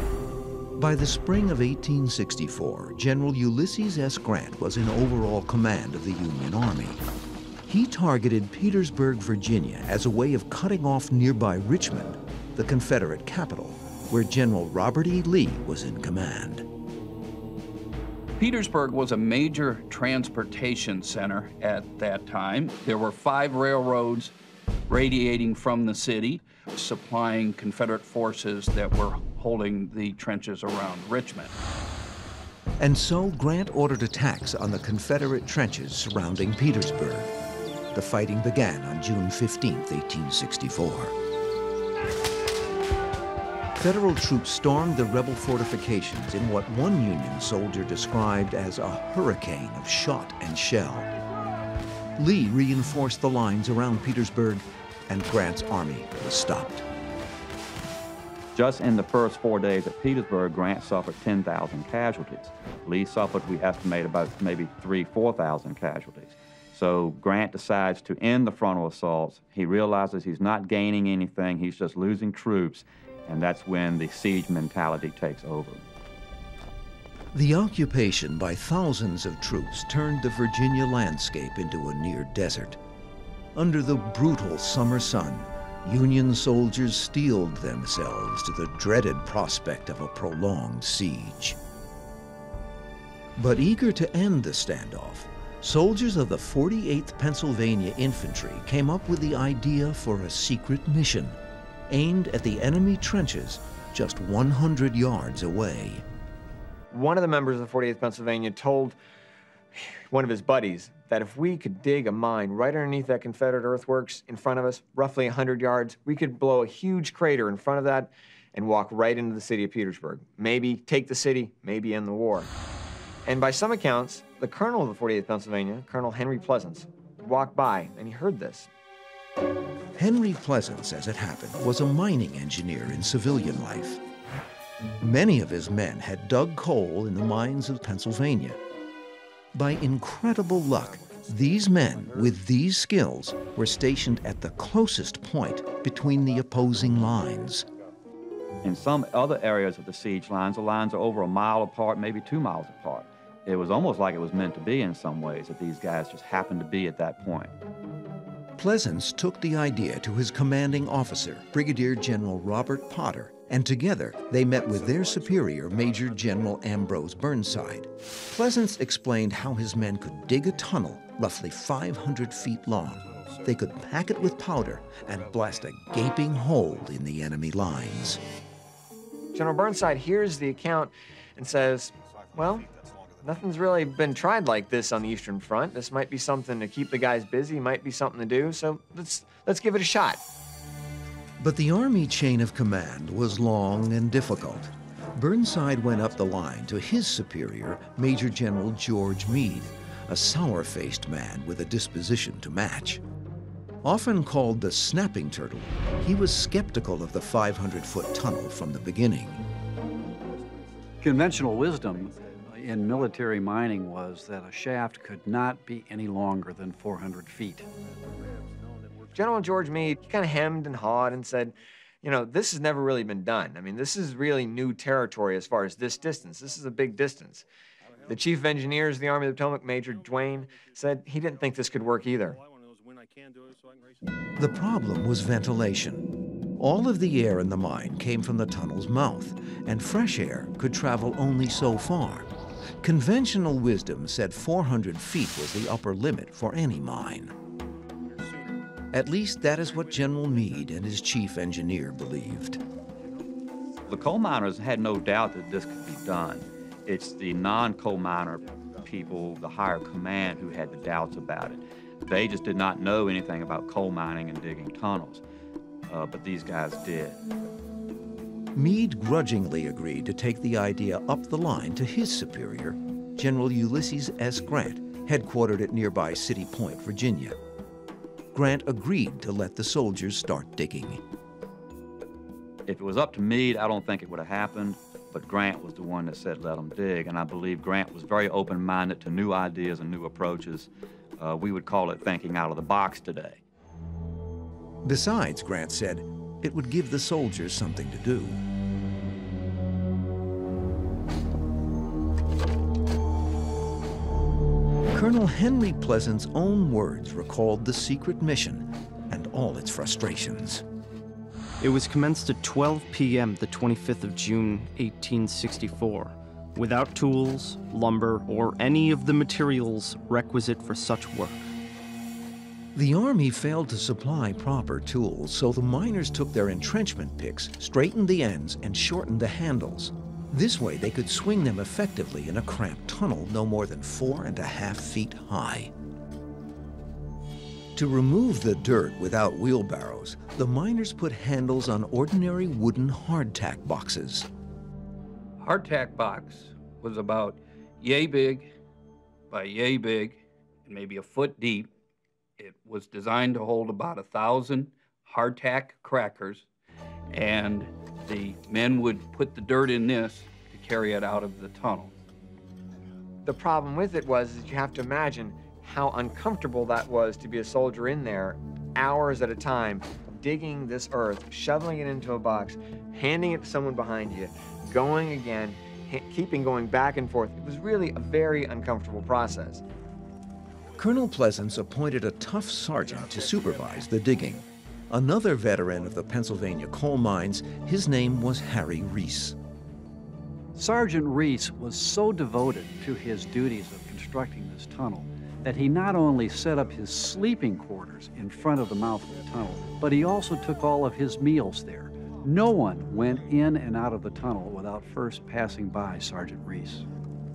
By the spring of 1864, General Ulysses S. Grant was in overall command of the Union Army. He targeted Petersburg, Virginia as a way of cutting off nearby Richmond, the Confederate capital, where General Robert E. Lee was in command. Petersburg was a major transportation center at that time. There were five railroads radiating from the city, supplying Confederate forces that were holding the trenches around Richmond. And so Grant ordered attacks on the Confederate trenches surrounding Petersburg. The fighting began on June 15, 1864. Federal troops stormed the rebel fortifications in what one Union soldier described as a hurricane of shot and shell. Lee reinforced the lines around Petersburg, and Grant's army was stopped. Just in the first four days at Petersburg, Grant suffered 10,000 casualties. Lee suffered, we estimate, about maybe three, 4,000 casualties. So Grant decides to end the frontal assaults. He realizes he's not gaining anything, he's just losing troops, And that's when the siege mentality takes over. The occupation by thousands of troops turned the Virginia landscape into a near desert. Under the brutal summer sun, Union soldiers steeled themselves to the dreaded prospect of a prolonged siege. But eager to end the standoff, soldiers of the 48th Pennsylvania Infantry came up with the idea for a secret mission aimed at the enemy trenches just 100 yards away. One of the members of the 48th Pennsylvania told one of his buddies that if we could dig a mine right underneath that Confederate earthworks in front of us, roughly 100 yards, we could blow a huge crater in front of that and walk right into the city of Petersburg. Maybe take the city, maybe end the war. And by some accounts, the colonel of the 48th Pennsylvania, Colonel Henry Pleasants, walked by and he heard this. Henry Pleasants, as it happened, was a mining engineer in civilian life. Many of his men had dug coal in the mines of Pennsylvania. By incredible luck, these men with these skills were stationed at the closest point between the opposing lines. In some other areas of the siege lines, the lines are over a mile apart, maybe two miles apart. It was almost like it was meant to be in some ways that these guys just happened to be at that point. Pleasants took the idea to his commanding officer, Brigadier General Robert Potter, and together they met with their superior, Major General Ambrose Burnside. Pleasants explained how his men could dig a tunnel roughly 500 feet long. They could pack it with powder and blast a gaping hole in the enemy lines. General Burnside hears the account and says, Well, nothing's really been tried like this on the Eastern Front. This might be something to keep the guys busy, might be something to do, so let's, let's give it a shot. But the Army chain of command was long and difficult. Burnside went up the line to his superior, Major General George Meade, a sour faced man with a disposition to match. Often called the snapping turtle, he was skeptical of the 500 foot tunnel from the beginning. Conventional wisdom in military mining was that a shaft could not be any longer than 400 feet. General George Meade kind of hemmed and hawed and said, you know, this has never really been done. I mean, this is really new territory as far as this distance. This is a big distance. The chief of engineers of the Army of the Potomac, Major Duane, said he didn't think this could work either. The problem was ventilation. All of the air in the mine came from the tunnel's mouth, and fresh air could travel only so far. Conventional wisdom said 400 feet was the upper limit for any mine. At least that is what General Meade and his chief engineer believed. The coal miners had no doubt that this could be done. It's the non-coal miner people, the higher command, who had the doubts about it. They just did not know anything about coal mining and digging tunnels, uh, but these guys did. Meade grudgingly agreed to take the idea up the line to his superior, General Ulysses S. Grant, headquartered at nearby City Point, Virginia. Grant agreed to let the soldiers start digging. If it was up to Meade, I don't think it would have happened, but Grant was the one that said let them dig, and I believe Grant was very open-minded to new ideas and new approaches. Uh, we would call it thinking out of the box today. Besides, Grant said, it would give the soldiers something to do. Colonel Henry Pleasants' own words recalled the secret mission and all its frustrations. It was commenced at 12 p.m. the 25th of June, 1864, without tools, lumber, or any of the materials requisite for such work. The Army failed to supply proper tools, so the miners took their entrenchment picks, straightened the ends, and shortened the handles. This way, they could swing them effectively in a cramped tunnel no more than four and a half feet high. To remove the dirt without wheelbarrows, the miners put handles on ordinary wooden hardtack boxes. Hardtack box was about yay big by yay big and maybe a foot deep. Was designed to hold about a thousand hardtack crackers, and the men would put the dirt in this to carry it out of the tunnel. The problem with it was that you have to imagine how uncomfortable that was to be a soldier in there hours at a time, digging this earth, shoveling it into a box, handing it to someone behind you, going again, keeping going back and forth. It was really a very uncomfortable process. Colonel Pleasants appointed a tough sergeant to supervise the digging. Another veteran of the Pennsylvania coal mines, his name was Harry Reese. Sergeant Reese was so devoted to his duties of constructing this tunnel that he not only set up his sleeping quarters in front of the mouth of the tunnel, but he also took all of his meals there. No one went in and out of the tunnel without first passing by Sergeant Reese.